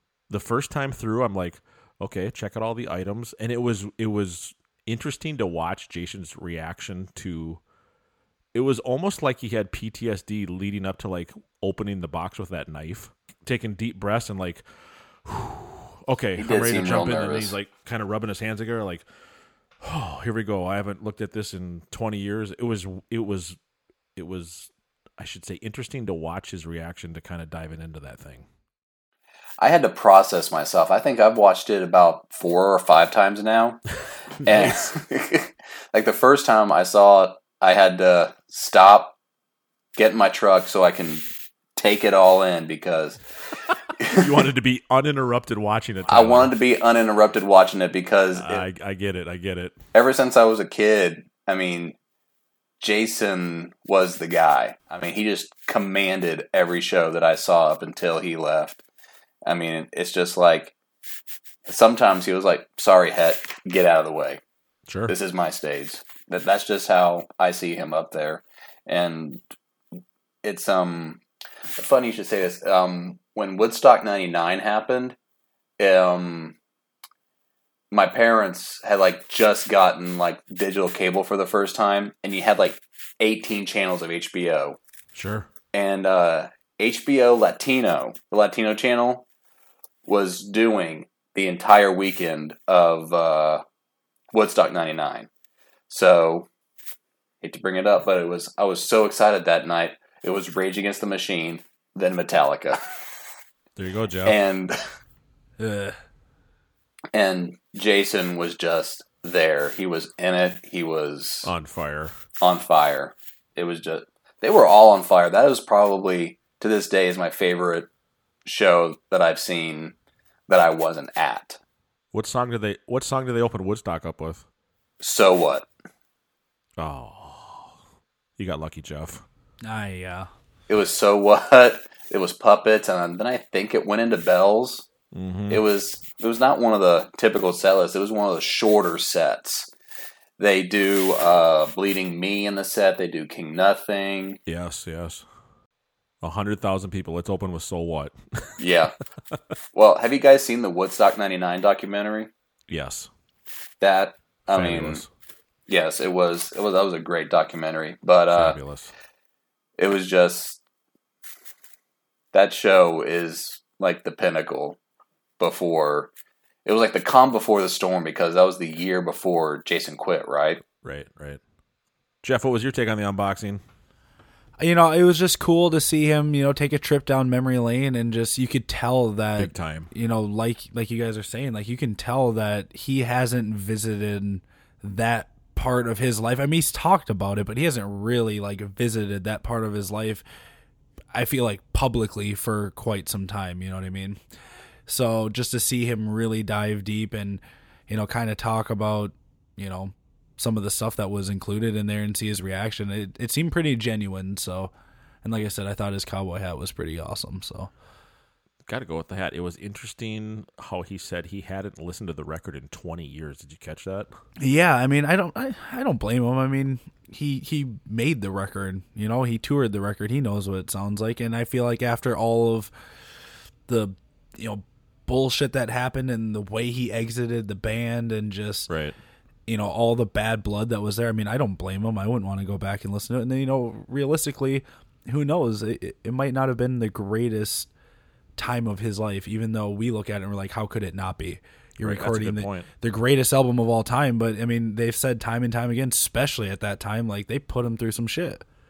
The first time through, I'm like, okay, check out all the items, and it was it was interesting to watch Jason's reaction to it was almost like he had PTSD leading up to like opening the box with that knife, taking deep breaths and like okay, He I'm did ready to seem jump in. real And nervous. he's like kind of rubbing his hands together, like, oh, here we go. I haven't looked at this in 20 years. It was, it was, it was, I should say, interesting to watch his reaction to kind of diving into that thing. I had to process myself. I think I've watched it about four or five times now. and like the first time I saw it, I had to stop, get in my truck so I can take it all in because You wanted to be uninterrupted watching it. I wanted to be uninterrupted watching it because it, I, I get it. I get it. ever since I was a kid, I mean, Jason was the guy. I mean, he just commanded every show that I saw up until he left. I mean, it's just like sometimes he was like, "Sorry, Het, get out of the way. Sure. This is my stage." That that's just how I see him up there, and it's um funny you should say this. Um, when Woodstock '99 happened, um, my parents had like just gotten like digital cable for the first time, and you had like 18 channels of HBO Sure. and uh, HBO Latino, the Latino channel, was doing the entire weekend of uh, Woodstock '99. So, hate to bring it up, but it was I was so excited that night. It was Rage Against the Machine, then Metallica, There you go, Jeff. and Ugh. and Jason was just there. He was in it. He was On fire. on fire. It was just they were all on fire. That is probably to this day is my favorite show that I've seen that I wasn't at. What song did they, what song did they open Woodstock up with? So what? Oh, you got lucky, Jeff. i uh, yeah It was so what? It was puppets, and then I think it went into bells. Mm-hmm. It was it was not one of the typical set lists. It was one of the shorter sets. They do uh, bleeding me in the set. They do King Nothing. yes, yes. A hundred thousand people. Let's open with "So What." Yeah. well, have you guys seen the Woodstock '99 documentary? yes. that I mean, yes, it was. It was that was a great documentary, but uh, fabulous. It was just that show is like the pinnacle before. It was like the calm before the storm because that was the year before Jason quit, right? Right, right. Jeff, what was your take on the unboxing? you know, it was just cool to see him, you know, take a trip down memory lane and just you could tell that Big time. You know, like like you guys are saying, like you can tell that he hasn't visited that part of his life. I mean, he's talked about it, but he hasn't really like visited that part of his life. I feel like publicly for quite some time, you know what I mean? So just to see him really dive deep and you know, kind of talk about, you know, some of the stuff that was included in there and see his reaction. It it seemed pretty genuine. So, and like I said, I thought his cowboy hat was pretty awesome. So, Got to go with the hat. It was interesting how he said he hadn't listened to the record in 20 years. Did you catch that? yeah, I mean, I don't I, I don't blame him. I mean, he he made the record. You know, he toured the record. He knows what it sounds like. And I feel like after all of the you know bullshit that happened and the way he exited the band and just right you know all the bad blood that was there i mean i don't blame him i wouldn't want to go back and listen to it and then you know realistically who knows it, it- it might not have been the greatest time of his life even though we look at it and we're like how could it not be you're Right, that's a recording good the, point. the greatest album of all time but i mean they've said time and time again especially at that time like they put him through some shit